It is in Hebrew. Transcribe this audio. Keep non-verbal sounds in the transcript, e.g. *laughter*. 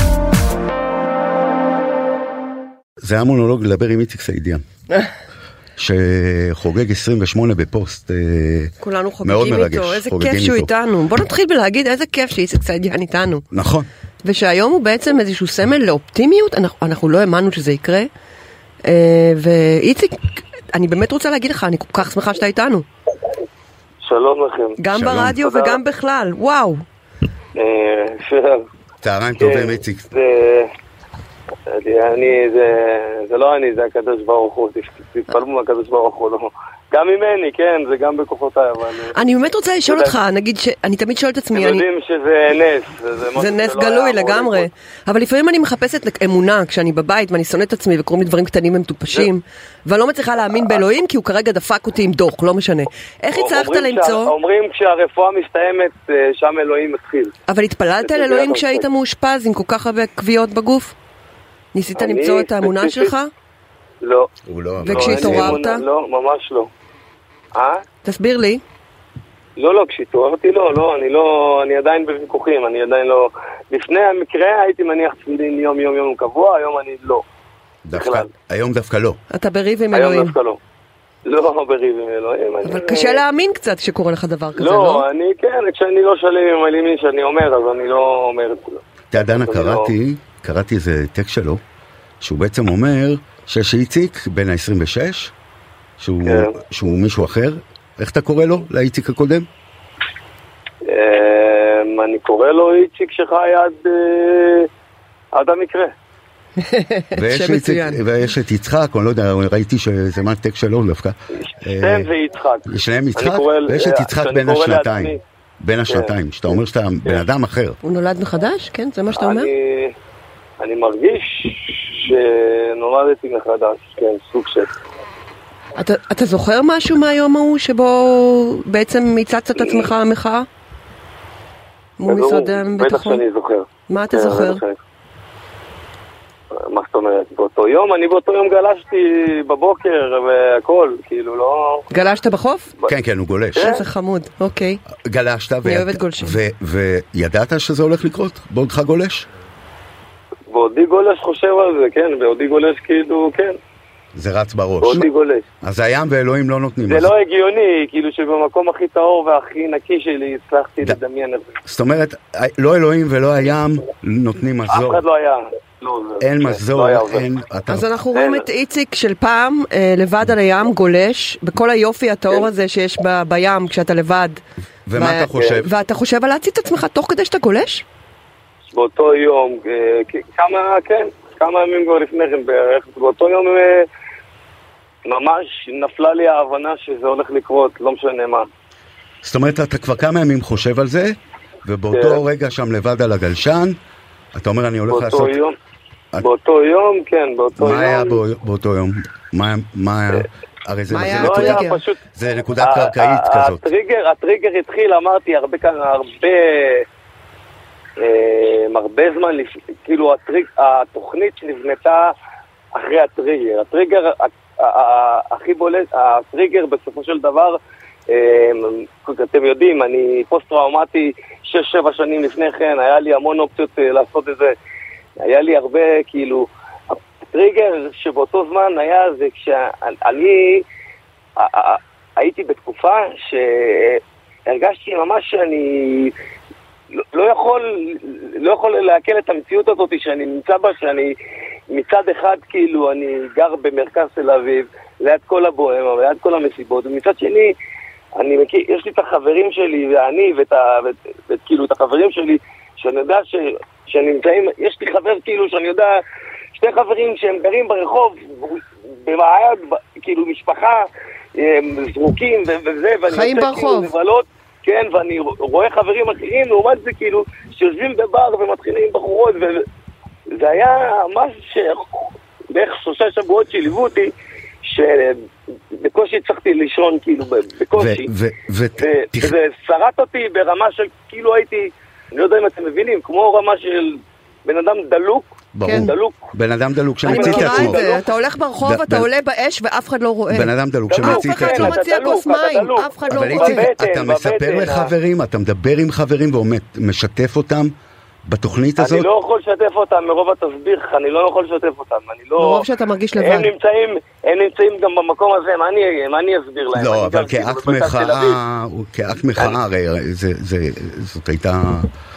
זה היה מונולוג לדבר עם איציק *laughs* סעידיאן. שחוגג 28 בפוסט. אה, כולנו מאוד חוגגים מרגש, איתו, איזה חוגגים כיף שהוא איתנו. בוא נתחיל בלהגיד איזה כיף שאיציק סעידיאן איתנו. נכון. ושהיום הוא בעצם איזשהו סמל לאופטימיות, אנחנו, אנחנו לא האמנו שזה יקרה. אה, ואיציק, אני באמת רוצה להגיד לך, אני כל כך שמחה שאתה איתנו. שלום לכם. גם שלום. ברדיו תודה. וגם בכלל, וואו. אה, שלום. צהריים כן, טובים איציק. זה- אני- אני, זה- זה לא אני, זה הקדוש ברוך הוא. תתפלאו מהקדוש ברוך הוא, לא. גם ממני, כן, זה גם בכוחותיי, אבל... אה, אני באמת רוצה לשאול תודה. אותך, נגיד שאני תמיד שואלת את אתם עצמי, אני... יודעים שזה נס. משהו זה נס שלא לא גלוי היה אמור לגמרי, לקרות. אבל לפעמים אני מחפשת אמונה כשאני בבית ואני שונאת את עצמי וקוראים לי דברים קטנים ומטופשים, ואני לא מצליחה להאמין באלוהים כי הוא כרגע דפק אותי עם דוח, לא משנה. איך הצלחת אומרים שה- למצוא? אומרים כשהרפואה מסתיימת, אה, שם אלוהים התחיל. אבל התפללת זה על בגלל אלוהים הרפואה. כשהיית מאושפז עם כל כך הרבה כוויות בגוף? ניסית אני למצוא את האמונה ספציפית- שלך? לא. הוא לא... לא, וכשהתעוררת? אין לי אמונה, לא, ממש לא. אה? תסביר לי. לא, לא, כשהתעוררתי לא, לא, אני לא, אני עדיין בוויכוחים, אני עדיין לא... לפני המקרה הייתי מניח תפילין יום יום יום קבוע, היום אני לא. דווקא, בכלל. היום דווקא לא. אתה בריב עם היום אלוהים. דווקא לא. לא בריב עם אלוהים. אני- אבל קשה להאמין קצת שקורה לך דבר כזה, לא? לא, אני כן, כשאני לא שלם עם המילים שאני אומר, אז אני לא אומר את זה. אתה יודע, דנה, אני קראתי, קראתי איזה טקסט שלו, שהוא בעצם אומר שיש איציק בן ה-26, שהוא כן. שהוא מישהו אחר. איך אתה קורא לו? לאיציק הקודם? אמ, אני קורא לו איציק שחי עד... אה, עד המקרה. ויש *laughs* שם איציק- מצוין. ויש את יצחק, או אני לא יודע, ראיתי שזה מה הטקסט שלו דווקא. שתיהם זה יצחק. אה, שניהם יצחק, אני קורא- ויש את אה, יצחק כשאני בן קורא השנתיים. לעצמי- כן. בין השנתיים, שאתה אומר שאתה בן אדם אחר. הוא נולד מחדש? כן, זה מה שאתה אומר? אני, אני מרגיש שנולדתי מחדש, כן, סוג של... אתה, אתה זוכר משהו מהיום ההוא שבו בעצם הצצת את עצמך במחאה? מול ברור, משרד בטח הביטחון? שאני זוכר. מה אתה כן, זוכר? בטח שאני- מה זאת אומרת? באותו יום, אני באותו יום גלשתי בבוקר והכל, כאילו לא... גלשת בחוף? כן, כן, הוא גולש. איזה חמוד, אוקיי. כן. גלשת, אני אוהבת גולשים. ו- וידעת שזה הולך לקרות? בעודך גולש? בעודי גולש חושב על זה, כן, בעודי גולש כאילו, כן, זה רץ בראש. בעודי גולש. אז הים ואלוהים לא נותנים. זה אז- לא הגיוני, כאילו שבמקום הכי טהור והכי נקי שלי הצלחתי ד- לדמיין את זה. זאת אומרת, לא אלוהים ולא הים נותנים אף מזור. אחד לא היה. לא, זה- אין זה לא היה מזור, עובד. אין... אתה- אז אנחנו רואים אין. את איציק של פעם, אה, לבד על הים, גולש, בכל היופי כן. הטהור הזה שיש ב- בים כשאתה לבד. ומה ו- אתה חושב? ואתה חושב על להצית את עצמך תוך כדי שאתה גולש? באותו יום, אה, כ- כמה, כן, כמה ימים כבר לפני כן בערך, באותו יום אה, ממש נפלה לי ההבנה שזה הולך לקרות, לא משנה מה. זאת אומרת, אתה כבר כמה ימים חושב על זה, ובאותו רגע שם לבד על הגלשן, אתה אומר, אני הולך כן. באותו לעשות... יום, את- באותו יום, כן, באותו יום. מה היה בא- באותו יום? מה- מה היה? הרי זה מה זה היה? לא נקודה- היה הטריגר? פשוט... זה נקודה ה- קרקעית ה- כזאת. הטריגר, הטריגר התחיל, אמרתי, הרבה כאן, הרבה... אה, הרבה זמן, לפ- כאילו הטריג, התוכנית נבנתה אחרי הטריגר. הטריגר ה- ה- ה- הכי בולט, הטריגר בסופו של דבר, אה, אתם יודעים, אני פוסט-טראומטי 6-7 שנים לפני כן, היה לי המון אופציות אה, לעשות את זה. היה לי הרבה, כאילו, הטריגר שבאותו זמן היה זה כשאני ה- ה- הייתי בתקופה שהרגשתי ממש שאני לא- לא יכול, לא יכול לעכל את המציאות הזאת שאני נמצא בה, שאני מצד אחד כאילו אני גר במרכז תל אביב, ליד כל הבוהמה, ליד כל המסיבות, ומצד שני אני מכיר, יש לי את החברים שלי ואני ואת, ה, ואת, ואת כאילו את החברים שלי שאני יודע ש, שנמצאים, יש לי חבר כאילו שאני יודע, שתי חברים שהם גרים ברחוב במעיין, ב- כאילו משפחה, הם זרוקים ו- וזה, ואני חיים רוצה ברחוב. כאילו לבלות, כן, ואני רואה חברים אחרים לעומת זה כאילו שיושבים בבר ומתחילים עם בחורות ו... זה היה משהו ש... בערך שלושה שבועות שליוו אותי, שבקושי הצלחתי לישון, כאילו, ב- בקושי. ו- ותכנ... וזה שרט אותי ברמה של כאילו הייתי, אני לא יודע אם אתם מבינים, כמו רמה של בן אדם דלוק, ברור. כן. דלוק. בן אדם דלוק אני שמציא כן, את מכירה עצמו. את זה, אתה הולך ברחוב, ב- אתה ב- עולה באש ואף אחד לא רואה. בן אדם דלוק אף שמציא את אחד עצמו. לא מציע כן, אתה כוס דלוק, אתה מים, דלוק. אף אחד לא אבל בבטן, איציק, רואה. אתה מספר בבטן, אה. לחברים, אתה מדבר עם חברים ומשתף אותם בתוכנית אני הזאת? לא יכול לשתף אותם מרוב התסביך, אני לא יכול לשתף אותם, אני לא... מרוב שאתה מרגיש לבד. הם נמצאים, הם נמצאים גם במקום הזה, מה אני, מה אני אסביר להם? אני לא, אבל גר כאילו כאקט במרכז תל אביב. מחאה, כאקט מחאה, הרי הרי זה- זה- זאת הייתה